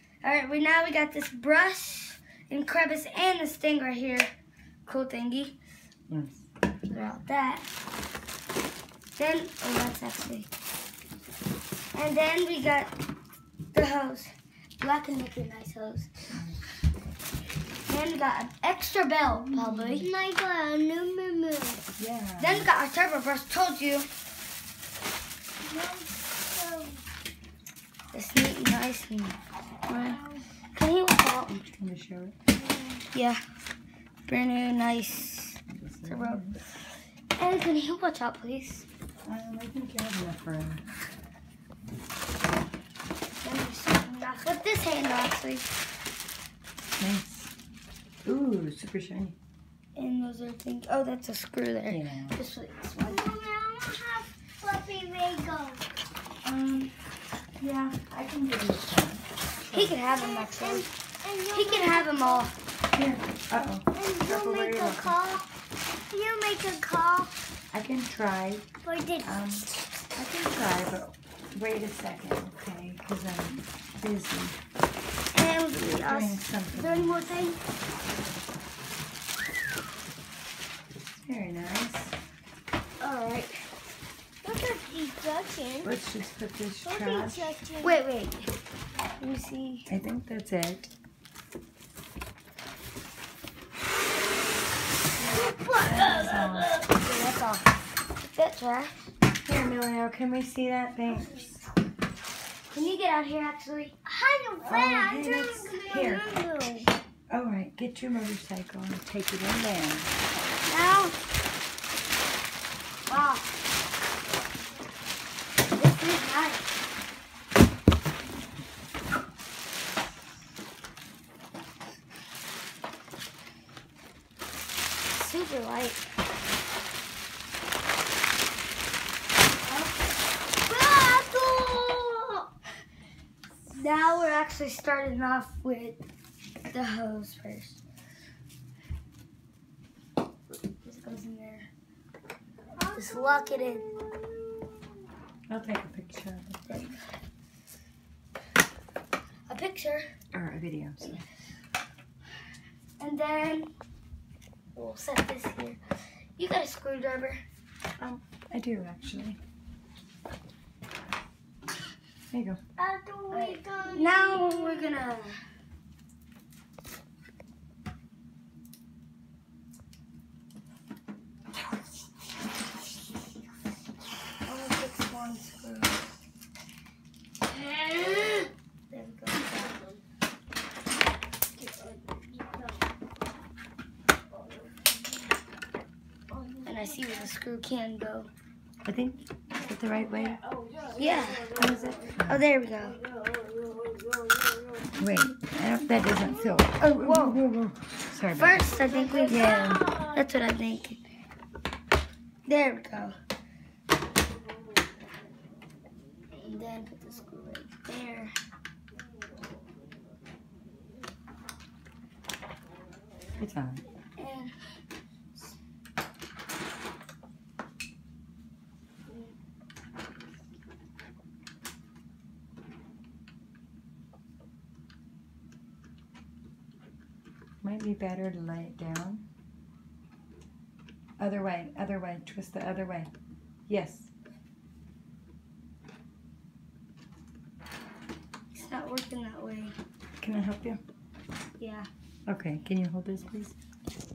All right, we now we got this brush and crevice and the sting right here. Cool thingy. Yes. About that. Then, oh, that's actually. And then we got the hose, black and liquid nice hose. Then we got an extra belt, probably. My God, no, no, no. Yeah. Then we got our turbo brush. Told you. It's neat and nice and. Right. Can you watch out? Can you show it? Yeah. Brand new, nice. Turbo. And can you watch out, please? Um, I think you have enough room. Let me see. Not with this hand, actually. Nice. Ooh, super shiny. And those are things. Oh, that's a screw there. Yeah. Just like this one. Mommy, I want to have fluffy Lego. Um, Yeah, I can give you some. he can have them actually. And He can have them all. Here. Uh-oh. And you where make a looking. call. You make a call I can try. for this. Um, I can try, but wait a second, okay? Because I'm busy And we doing also, is there any more thing? Very nice. All right. Look at these touching. Let's just put this Look trash. Wait, wait. Let me see. I think that's it. That's all. Okay, that's all. That's trash. Here, Emilio, can we see that? Thanks. Can you get out here actually? I don't Oh, I'm trying to here. All right, get your motorcycle and take it in there. Now. Wow. This is nice. Super light. Now we're actually starting off with the hose first. This goes in there. Just lock it in. I'll take a picture of it. A picture, Or a video. sorry. and then we'll set this here. You got a screwdriver? I do, actually. There you go. Now we're gonna. One screw. There we go. And I see where the screw can go. I think, is it the right way? Yeah. How is it? Oh, there we go. Wait, I don't, that doesn't feel. Oh, whoa, whoa, whoa. Sorry First, I think we. Yeah. That's what I think. There we go. And then put the screw right there. It's on. And Might be better to lay it down. Other way, other way. Twist the other way. Yes. it's not working that way. Can I help you? Yeah. Okay, can you hold this, please?